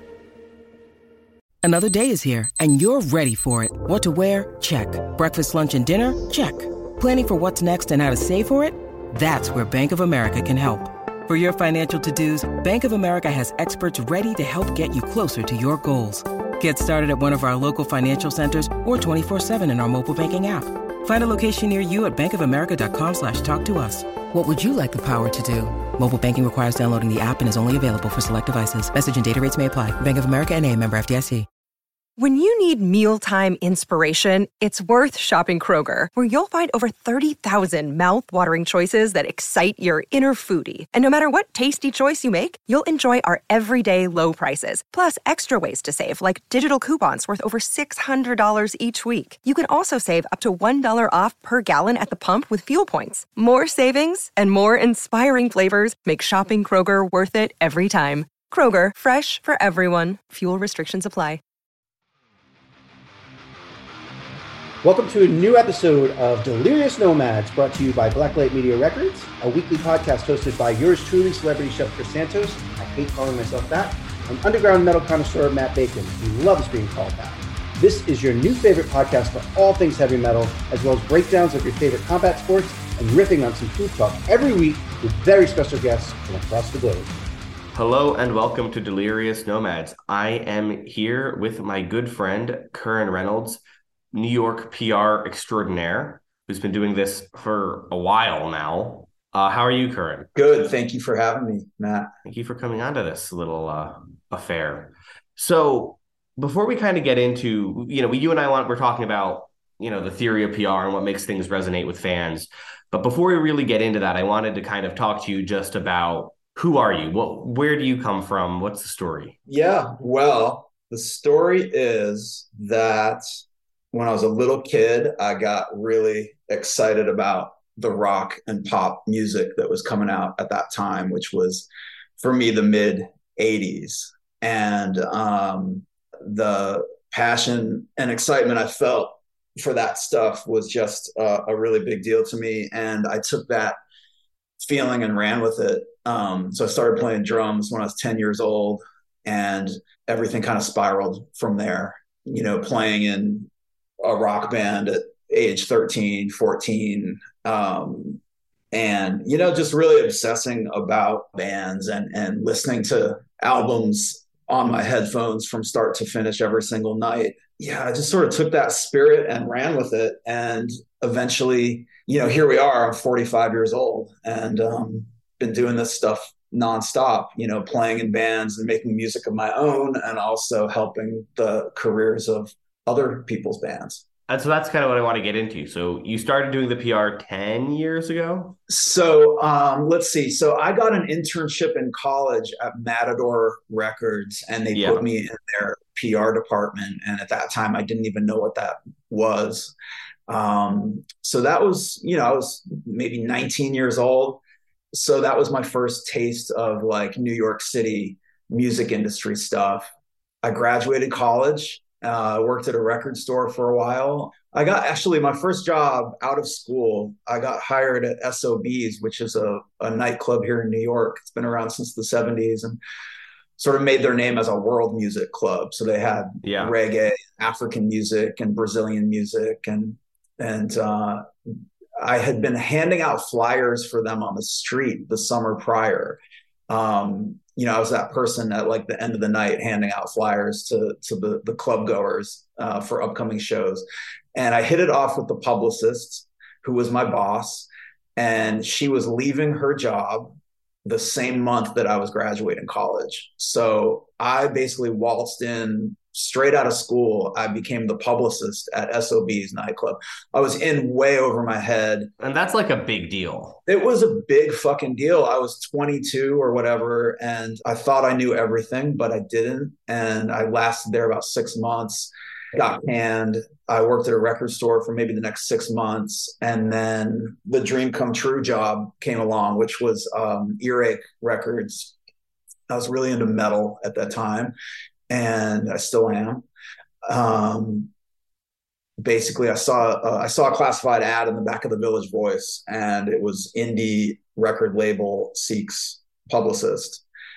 Another day is here, and you're ready for it. What to wear? Check. Breakfast, lunch, and dinner? Check. Planning for what's next and how to save for it? That's where Bank of America can help. For your financial to dos, Bank of America has experts ready to help get you closer to your goals. Get started at one of our local financial centers or 24-7 in our mobile banking app. Find a location near you at bankofamerica.com slash talk to us. What would you like the power to do? Mobile banking requires downloading the app and is only available for select devices. Message and data rates may apply. Bank of America and a member FDIC. When you need mealtime inspiration, it's worth shopping Kroger, where you'll find over 30,000 mouthwatering choices that excite your inner foodie. And no matter what tasty choice you make, you'll enjoy our everyday low prices, plus extra ways to save, like digital coupons worth over $600 each week. You can also save up to $1 off per gallon at the pump with fuel points. More savings and more inspiring flavors make shopping Kroger worth it every time. Kroger, fresh for everyone. Fuel restrictions apply. Welcome to a new episode of Delirious Nomads, brought to you by Blacklight Media Records, a weekly podcast hosted by yours truly, celebrity chef Chris Santos. I hate calling myself that. And underground metal connoisseur Matt Bacon, who loves being called that. This is your new favorite podcast for all things heavy metal, as well as breakdowns of your favorite combat sports and riffing on some food talk every week with very special guests from across the globe. Hello and welcome to Delirious Nomads. I am here with my good friend Curran Reynolds. New York PR extraordinaire who's been doing this for a while now. Uh, how are you, Curran? Good. Thank you for having me, Matt. Thank you for coming onto this little uh, affair. So, before we kind of get into, you know, we, you and I want, we're talking about, you know, the theory of PR and what makes things resonate with fans. But before we really get into that, I wanted to kind of talk to you just about who are you? What, where do you come from? What's the story? Yeah. Well, the story is that when I was a little kid, I got really excited about the rock and pop music that was coming out at that time, which was for me the mid 80s. And um, the passion and excitement I felt for that stuff was just uh, a really big deal to me. And I took that feeling and ran with it. Um, so I started playing drums when I was 10 years old, and everything kind of spiraled from there. You know, playing in a rock band at age 13, 14. Um, and, you know, just really obsessing about bands and, and listening to albums on my headphones from start to finish every single night. Yeah, I just sort of took that spirit and ran with it. And eventually, you know, here we are. I'm 45 years old and um, been doing this stuff nonstop, you know, playing in bands and making music of my own and also helping the careers of other people's bands. And so that's kind of what I want to get into. So you started doing the PR 10 years ago? So um, let's see. So I got an internship in college at Matador Records and they yeah. put me in their PR department. And at that time, I didn't even know what that was. Um, so that was, you know, I was maybe 19 years old. So that was my first taste of like New York City music industry stuff. I graduated college uh, worked at a record store for a while. I got actually my first job out of school. I got hired at SOBs, which is a, a nightclub here in New York. It's been around since the 70s and sort of made their name as a world music club. So they had yeah. reggae, African music, and Brazilian music, and and uh, I had been handing out flyers for them on the street the summer prior. Um, you know, I was that person at like the end of the night handing out flyers to to the the club goers uh, for upcoming shows, and I hit it off with the publicist who was my boss, and she was leaving her job the same month that I was graduating college. So I basically waltzed in straight out of school, I became the publicist at SOB's nightclub. I was in way over my head. And that's like a big deal. It was a big fucking deal. I was 22 or whatever, and I thought I knew everything, but I didn't. And I lasted there about six months, got canned. I worked at a record store for maybe the next six months. And then the dream come true job came along, which was um, Earache Records. I was really into metal at that time and I still am. Um, basically I saw uh, I saw a classified ad in the back of the Village Voice, and it was indie record label seeks publicist,